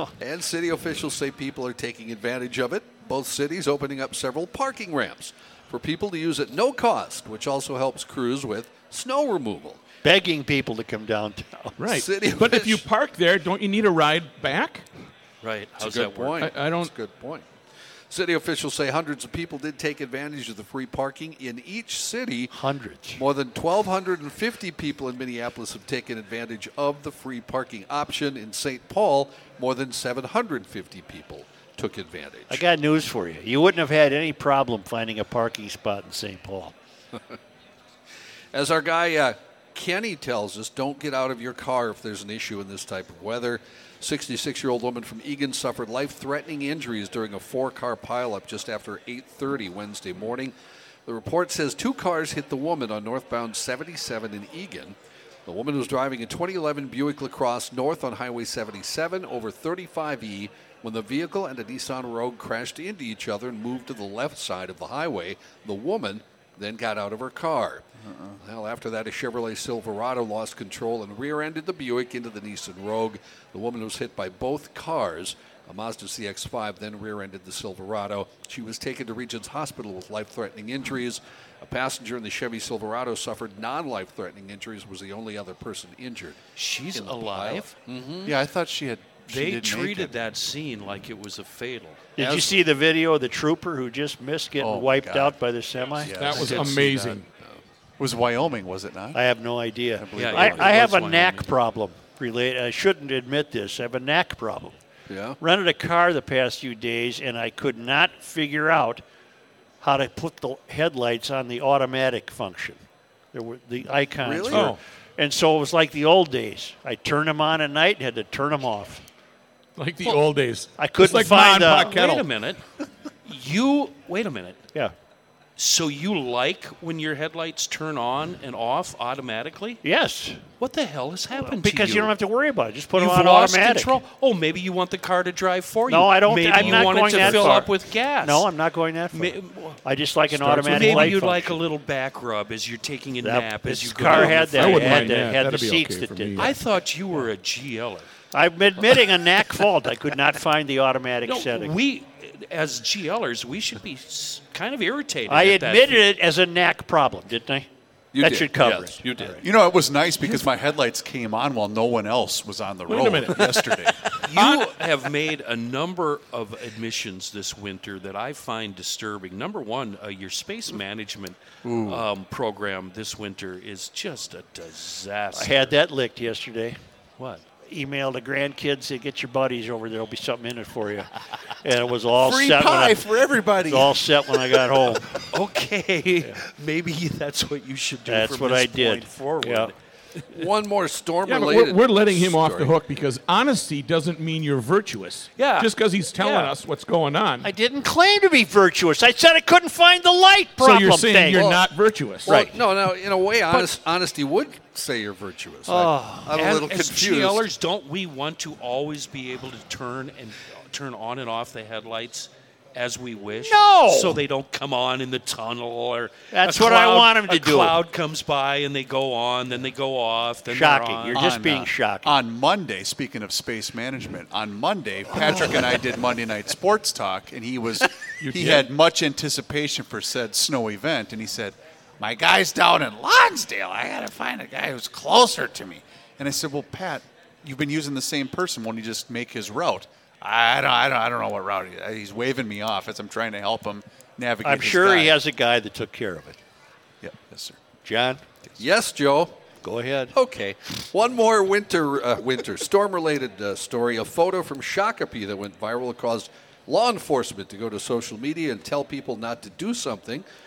and city officials say people are taking advantage of it. Both cities opening up several parking ramps for people to use at no cost, which also helps crews with snow removal. begging people to come downtown. Right. City of but if Fish. you park there, don't you need a ride back? Right. How's That's a good that work? point. I- I don't- That's a good point. City officials say hundreds of people did take advantage of the free parking in each city. Hundreds. More than 1,250 people in Minneapolis have taken advantage of the free parking option. In St. Paul, more than 750 people took advantage. I got news for you. You wouldn't have had any problem finding a parking spot in St. Paul. As our guy uh, Kenny tells us, don't get out of your car if there's an issue in this type of weather. 66 year old woman from Egan suffered life threatening injuries during a four car pileup just after 8.30 Wednesday morning. The report says two cars hit the woman on northbound 77 in Egan. The woman was driving a 2011 Buick LaCrosse north on Highway 77 over 35E when the vehicle and a Nissan Rogue crashed into each other and moved to the left side of the highway. The woman then got out of her car. Well, after that, a Chevrolet Silverado lost control and rear ended the Buick into the Nissan Rogue. The woman was hit by both cars. A Mazda CX 5 then rear ended the Silverado. She was taken to Regents Hospital with life threatening injuries. A passenger in the Chevy Silverado suffered non life threatening injuries, was the only other person injured. She's in the alive. Hmm? Yeah, I thought she had. she They didn't make treated it. that scene like it was a fatal. Did you see the video of the trooper who just missed getting Oh, wiped God. out by the semi? That was I did see amazing. It was Wyoming, was it not? I have no idea. believe it was. I, I It have was a knack Wyoming. problem. Relate. I shouldn't admit this. I have a knack problem. Yeah. Rented a car the past few days, and I could not figure out how to put the headlights on the automatic function. There were the icons. Really? were- Oh. And so it was like the old days. I turned them on at night and had to turn them off. Like the old days. I It's couldn't like find Ma and a- Pa Wait a Kettle. minute. you wait a minute. Yeah. So you like when your headlights turn on and off automatically? Yes. What the hell has happened Because you. to you? don't have to worry about it. Just put You've them on lost automatic. control. Oh, maybe you want the car to drive for you. No, I don't. Maybe I'm you not want going it to that fill far. up with gas. No, I'm not going that far. Ma- I just like an So automatic maybe light you'd function. like a little back rub as you're taking a That- nap this as you go. car down the had that. front. wouldn't had mind the, that. had the That'd be seats okay that for did. me. that. I thought you were a GLer. I'm admitting a knack fault. I could not find the automatic No, setting. we as GLers, we should be s- kind of irritated. I at that admitted it as a knack problem, didn't I? You that did, should cover yes, it. You did. You know, it was nice because my headlights came on while no one else was on the Wait a road minute. yesterday. You have made a number of admissions this winter that I find disturbing. Number one, uh, your space management um, program this winter is just a I disaster. had that licked yesterday. what? Emailed the grandkids, said, get your buddies over. There'll be something in it for you. And it was all Free set. when I, pie it for everybody. was all set when I got home. Okay, maybe that's what you should do. That's from what this I did. Point forward. Yeah. One more storm Yeah, but related. we're, we're letting him off the hook because honesty doesn't mean you're virtuous. Yeah. Just because he's telling Yeah. us what's going on. I didn't claim to be virtuous. I said I couldn't find the light so problem you're saying thing. you're Well- not virtuous. Well, No, no. In a way, honest, honesty would say you're virtuous. Oh, I, I'm a As, little as confused. GLers, don't we want to always be able to turn and turn on and off the headlights? As we wish, No! so they don't come on in the tunnel, or That's a what I cloud- want 'em to a do. Cloud comes by and they go on, then they go off. Then they're Shocking. on. You're just being shocking. On Monday, speaking of space management, on Monday, Patrick and I did Monday Night Sports Talk, and he was he did? had much anticipation for said snow event, and he said, "My guy's down in Lonsdale. I got to find a guy who's closer to me." And I said, "Well, Pat, you've been using the same person. Won't you just make his route?" I don't, I don't, I don't know what route he, uh, he's waving me off as I'm trying to help him navigate. I'm his sure he guy. has a guy that took care of it. Yeah, yes, sir. John, Yes, Joe. go ahead. Okay. One more winter, uh, winter storm-related uh, story. A photo from Shakopee that went viral It caused law enforcement to go to social media and tell people not to do something.